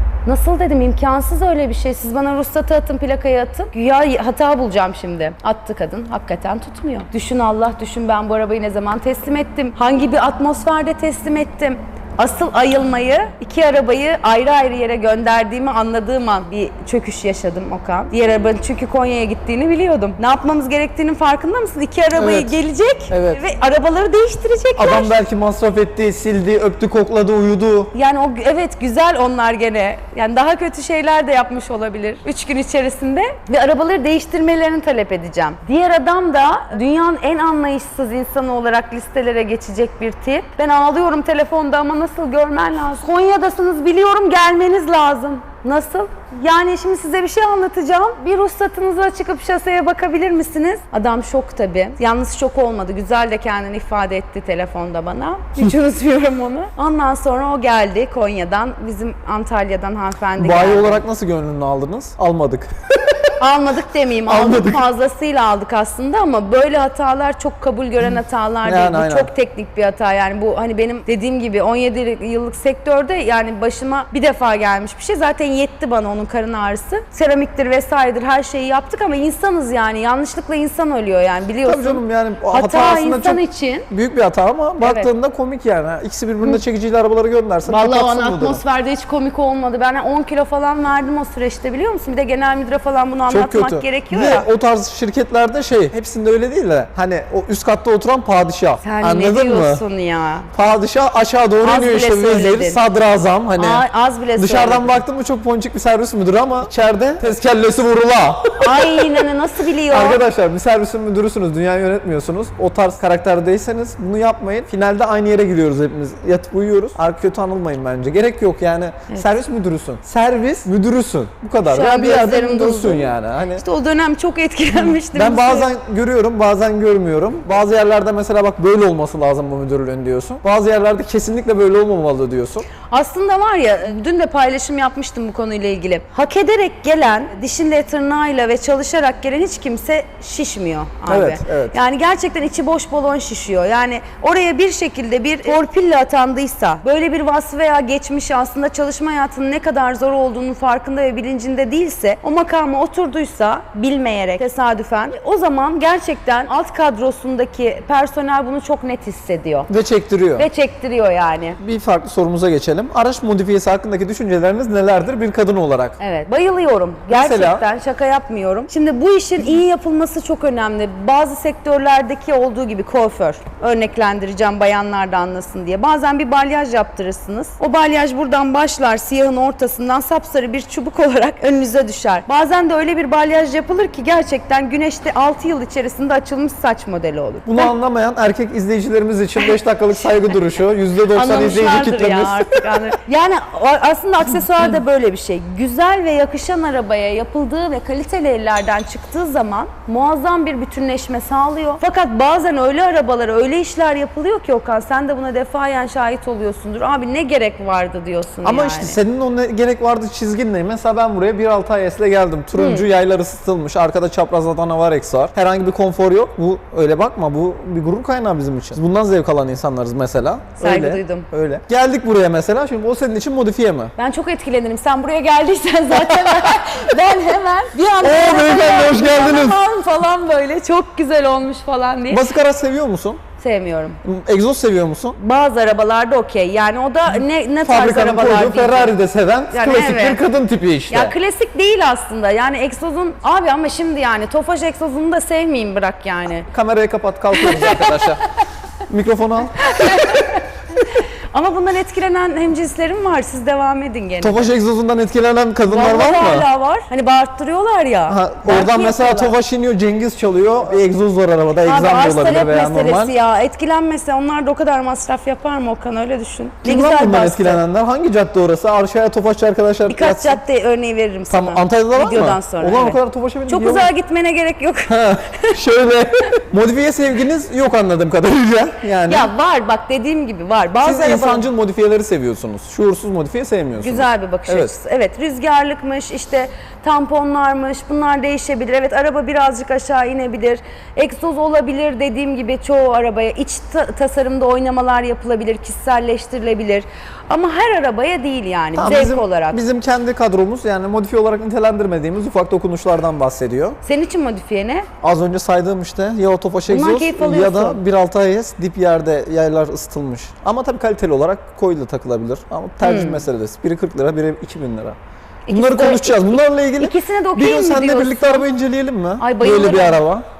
Nasıl dedim imkansız öyle bir şey. Siz bana ruhsatı atın, plakayı atın. Güya hata bulacağım şimdi. Attı kadın. Hakikaten tutmuyor. Düşün Allah düşün ben bu arabayı ne zaman teslim ettim? Hangi bir atmosferde teslim ettim? Asıl ayılmayı iki arabayı ayrı ayrı yere gönderdiğimi anladığım an bir çöküş yaşadım Okan. Diğer arabanın çünkü Konya'ya gittiğini biliyordum. Ne yapmamız gerektiğinin farkında mısın? İki arabayı Evet. gelecek Evet. ve arabaları değiştirecekler. Adam belki masraf etti, sildi, öptü, kokladı, uyudu. Yani o evet güzel onlar gene. Yani daha kötü şeyler de yapmış olabilir 3 gün içerisinde ve arabaları değiştirmelerini talep edeceğim. Diğer adam da dünyanın en anlayışsız insanı olarak listelere geçecek bir tip. Ben ağlıyorum telefonda ama nasıl görmen lazım. Konya'dasınız biliyorum gelmeniz lazım. Nasıl? Yani şimdi size bir şey anlatacağım. Bir ruhsatınıza çıkıp şaseye bakabilir misiniz? Adam şok tabii. Yalnız şok olmadı. Güzel de kendini ifade etti telefonda bana. Hiç unutmuyorum onu. Ondan sonra o geldi Konya'dan. Bizim Antalya'dan hanımefendi Bayi geldi. olarak nasıl gönlünü aldınız? Almadık. Almadık demeyeyim. Aldık Almadık. fazlasıyla aldık aslında ama böyle hatalar çok kabul gören hatalar değil. Yani Bu aynen. çok teknik bir hata. Yani bu hani benim dediğim gibi 17 yıllık sektörde yani başıma bir defa gelmiş bir şey. Zaten yetti bana onun karın ağrısı. Seramiktir vesairedir her şeyi yaptık ama insanız yani. Yanlışlıkla insan ölüyor yani biliyorsun. Tabii canım yani Hata, hata aslında insan çok için. büyük bir hata ama baktığında komik yani. İkisi birbirine çekiciyle arabaları göndersen Vallahi durum. atmosferde hiç komik olmadı. Ben 10 kilo falan verdim o süreçte biliyor musun? Bir de genel müdüre falan bunu Çok anlatmak kötü. gerekiyor Ve ya. o tarz şirketlerde şey hepsinde öyle değil de hani o üst katta oturan padişah. Sen Anladın ne mı? diyorsun ya? Padişah aşağı doğru Az iniyor işte vezir, sadrazam hani. Aa, az bile Dışarıdan söyledin. baktın mı çok ponçik bir servis müdürü ama içeride tezkellesi vurula. Aynen nasıl biliyor? Arkadaşlar bir servisin müdürüsünüz, dünyayı yönetmiyorsunuz. O tarz karakterdeyseniz bunu yapmayın. Finalde aynı yere gidiyoruz hepimiz. Yatıp uyuyoruz. Arka kötü anılmayın bence. Gerek yok yani. Servis müdürüsün. Servis müdürüsün. Bu kadar. Şu Ya an bir yerde müdürsün doldu. Yani. Hani İşte o dönem çok etkilenmiştim. ben bazen görüyorum, bazen görmüyorum. Bazı yerlerde mesela bak böyle olması lazım bu müdürlüğün diyorsun. Bazı yerlerde kesinlikle böyle olmamalı diyorsun. Aslında var ya dün de paylaşım yapmıştım bu konuyla ilgili. Hak ederek gelen, dişiyle tırnağıyla ve çalışarak gelen hiç kimse şişmiyor abi. Evet, evet. Yani gerçekten içi boş balon şişiyor. Yani oraya bir şekilde bir torpille atandıysa, böyle bir vasfı veya geçmişi aslında çalışma hayatının ne kadar zor olduğunu farkında ve bilincinde değilse, o makama oturduysa bilmeyerek, tesadüfen, o zaman gerçekten alt kadrosundaki personel bunu çok net hissediyor. Ve çektiriyor. Ve çektiriyor yani. Bir farklı sorumuza geçelim. Araç modifiyesi hakkındaki düşünceleriniz nelerdir bir kadın olarak? Evet, bayılıyorum. Gerçekten şaka yapmıyorum. Şimdi bu işin iyi yapılması çok önemli. Bazı sektörlerdeki olduğu gibi kuaför. Örneklendireceğim bayanlar da anlasın diye. Bazen bir balyaj yaptırırsınız. O balyaj buradan başlar siyahın ortasından sapsarı bir çubuk olarak önünüze düşer. Bazen de öyle bir balyaj yapılır ki gerçekten güneşte 6 yıl içerisinde açılmış saç modeli olur. Bunu anlamayan erkek izleyicilerimiz için 5 dakikalık saygı duruşu, %90 izleyici kitlemiz. ya artık Yani o- aslında aksesuar da böyle bir şey. Güzel ve yakışan arabaya yapıldığı ve kaliteli ellerden çıktığı zaman muazzam bir bütünleşme sağlıyor. Fakat bazen öyle arabalara öyle işler yapılıyor ki Okan sen de buna defayen şahit oluyorsundur. Abi ne gerek vardı diyorsun Ama yani. işte senin o ne gerek vardı çizgin ne? Mesela ben buraya 1.6 IS ile geldim. Turuncu yaylar ısıtılmış. Arkada çapraz Adana var eksi var. Herhangi bir konfor yok. Bu öyle bakma. Bu bir gurur kaynağı bizim için. Biz bundan zevk alan insanlarız mesela. Saygı öyle, duydum. Öyle. Geldik buraya mesela. Şimdi o senin için modifiye mi? Ben çok etkilenirim. Sen buraya geldiysen zaten ben hemen bir anda Oo, beyefendi, hoş geldiniz. falan falan böyle çok güzel olmuş falan diye Basık araç seviyor musun? Sevmiyorum. Egzoz seviyor musun? Bazı arabalarda okey. Yani o da ne ne tarz Fabrikanın arabalar koyduğu diyeceğim. Ferrari'de seven Yani klasik evet. bir kadın tipi işte. Ya klasik değil aslında. Yani egzozun abi ama şimdi yani Tofaş egzozunu da sevmeyeyim bırak yani. Kamerayı kapat kalkıyoruz arkadaşlar. Mikrofonu al. Ama bundan etkilenen hemcinslerim var. Siz devam edin gene. Tofaş egzozundan etkilenen kadınlar var mı? hala var. Hani bağırttırıyorlar ya. Ha, Belki oradan mesela yapıyorlar. Tofaş iniyor, Cengiz çalıyor. Bir egzoz var arabada. Abi Egzam arz da olabilir talep veya meselesi normal. ya. Etkilenmese onlar da o kadar masraf yapar mı Okan öyle düşün. Ne Kim lan güzel bundan bastı. etkilenenler? Hangi cadde orası? Arşaya Tofaşçı arkadaşlar. Birkaç yatsın. cadde örneği veririm sana. Tamam Antalya'da var Videodan mı? sonra. Ulan evet. o kadar Tofaş'a bindim. Çok uzağa gitmene gerek yok. Ha, Şöyle. Modifiye sevginiz yok anladığım kadarıyla. Yani. ya var bak dediğim gibi var. Bazı arabalar- insancıl modifiyeleri seviyorsunuz. Şuursuz modifiye sevmiyorsunuz. Güzel bir bakış Evet. açısı. Evet rüzgarlıkmış işte tamponlarmış bunlar değişebilir. Evet araba birazcık aşağı inebilir. Egzoz olabilir dediğim gibi çoğu arabaya. iç ta- tasarımda oynamalar yapılabilir, kişiselleştirilebilir. Ama her arabaya değil yani Tamam, zevk bizim, olarak. Bizim kendi kadromuz yani modifiye olarak nitelendirmediğimiz ufak dokunuşlardan bahsediyor. Senin için modifiye ne? Az önce saydığım işte ya Otofaş egzoz ya da alıyorsun. 1.6 AES dip yerde yaylar ısıtılmış. Ama tabii kaliteli olarak koyuyla takılabilir. Ama tercih Hmm. meselesi. Biri 40 lira, biri 2000 lira. İkisi Bunları de- konuşacağız. Bunlarla ilgili İkisine de bir okey gün seninle birlikte araba inceleyelim mi? Ay, Böyle bir bayılırım. araba.